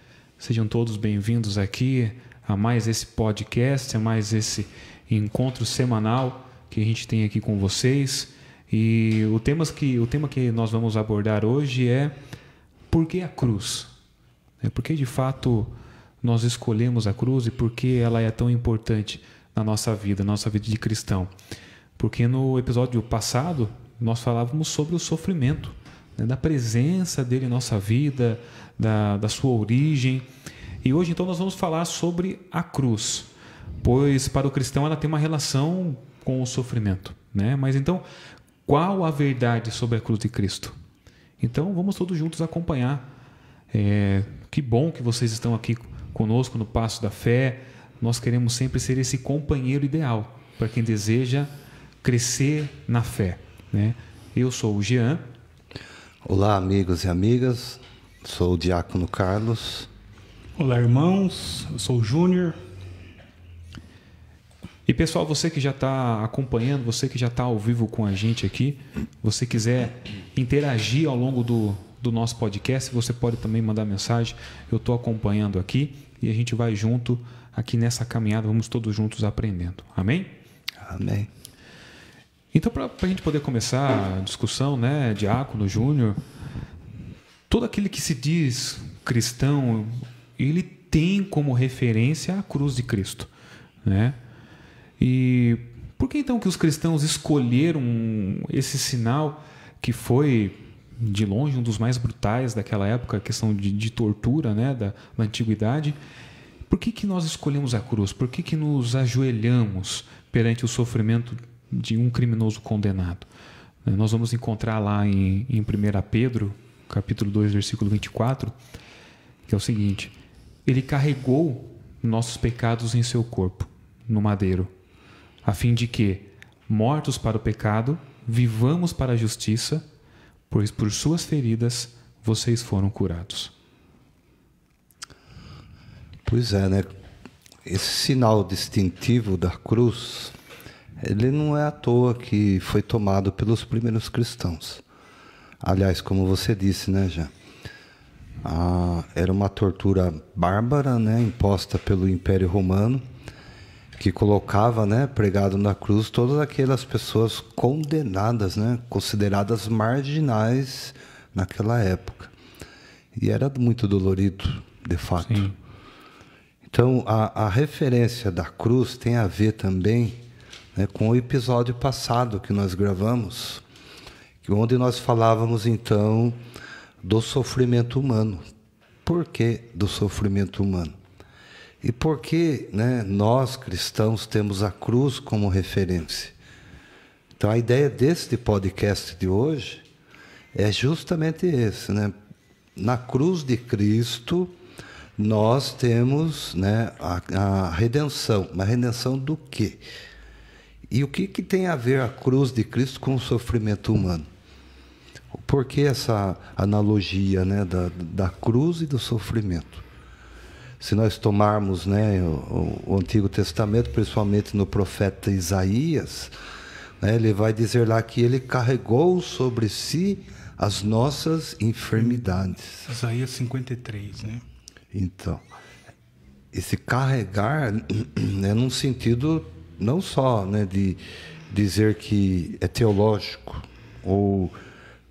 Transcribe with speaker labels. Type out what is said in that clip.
Speaker 1: Sejam todos bem-vindos aqui a mais esse podcast, a mais esse encontro semanal que a gente tem aqui com vocês. E o, temas que, o tema que nós vamos abordar hoje é por que a cruz? É por que de fato nós escolhemos a cruz e por que ela é tão importante na nossa vida, na nossa vida de cristão? Porque no episódio passado nós falávamos sobre o sofrimento né, da presença dele em nossa vida, da, da sua origem. E hoje então nós vamos falar sobre a cruz, pois para o cristão ela tem uma relação com o sofrimento. Né? Mas então, qual a verdade sobre a cruz de Cristo? Então vamos todos juntos acompanhar. É, que bom que vocês estão aqui conosco no Passo da Fé. Nós queremos sempre ser esse companheiro ideal para quem deseja crescer na fé. Né? Eu sou o Jean
Speaker 2: Olá, amigos e amigas. Sou o Diácono Carlos.
Speaker 3: Olá, irmãos. Eu sou o Júnior.
Speaker 1: E pessoal, você que já está acompanhando, você que já está ao vivo com a gente aqui, você quiser interagir ao longo do, do nosso podcast, você pode também mandar mensagem. Eu estou acompanhando aqui e a gente vai junto aqui nessa caminhada, vamos todos juntos aprendendo. Amém?
Speaker 2: Amém.
Speaker 1: Então, para a gente poder começar a discussão, né, Diácono, Júnior, todo aquele que se diz cristão, ele tem como referência a cruz de Cristo, né? E por que então que os cristãos escolheram esse sinal que foi de longe um dos mais brutais daquela época, a questão de, de tortura, né, da, da antiguidade? Por que que nós escolhemos a cruz? Por que que nos ajoelhamos perante o sofrimento de um criminoso condenado. Nós vamos encontrar lá em, em 1 Pedro, capítulo 2, versículo 24, que é o seguinte: Ele carregou nossos pecados em seu corpo, no madeiro, a fim de que, mortos para o pecado, vivamos para a justiça, pois por suas feridas vocês foram curados.
Speaker 2: Pois é, né? Esse sinal distintivo da cruz ele não é à toa que foi tomado pelos primeiros cristãos. Aliás, como você disse, né, já? Ah, era uma tortura bárbara, né, imposta pelo Império Romano, que colocava, né, pregado na cruz todas aquelas pessoas condenadas, né, consideradas marginais naquela época. E era muito dolorido, de fato. Sim. Então, a, a referência da cruz tem a ver também né, com o episódio passado que nós gravamos, onde nós falávamos então do sofrimento humano. Por que do sofrimento humano? E por que né, nós cristãos temos a cruz como referência? Então a ideia deste podcast de hoje é justamente esse, né? Na cruz de Cristo nós temos né, a, a redenção. Mas redenção do quê? E o que, que tem a ver a cruz de Cristo com o sofrimento humano? Por que essa analogia né, da, da cruz e do sofrimento? Se nós tomarmos né, o, o Antigo Testamento, principalmente no profeta Isaías, né, ele vai dizer lá que ele carregou sobre si as nossas enfermidades.
Speaker 3: Isaías 53, né?
Speaker 2: Então, esse carregar é num sentido não só né, de dizer que é teológico, ou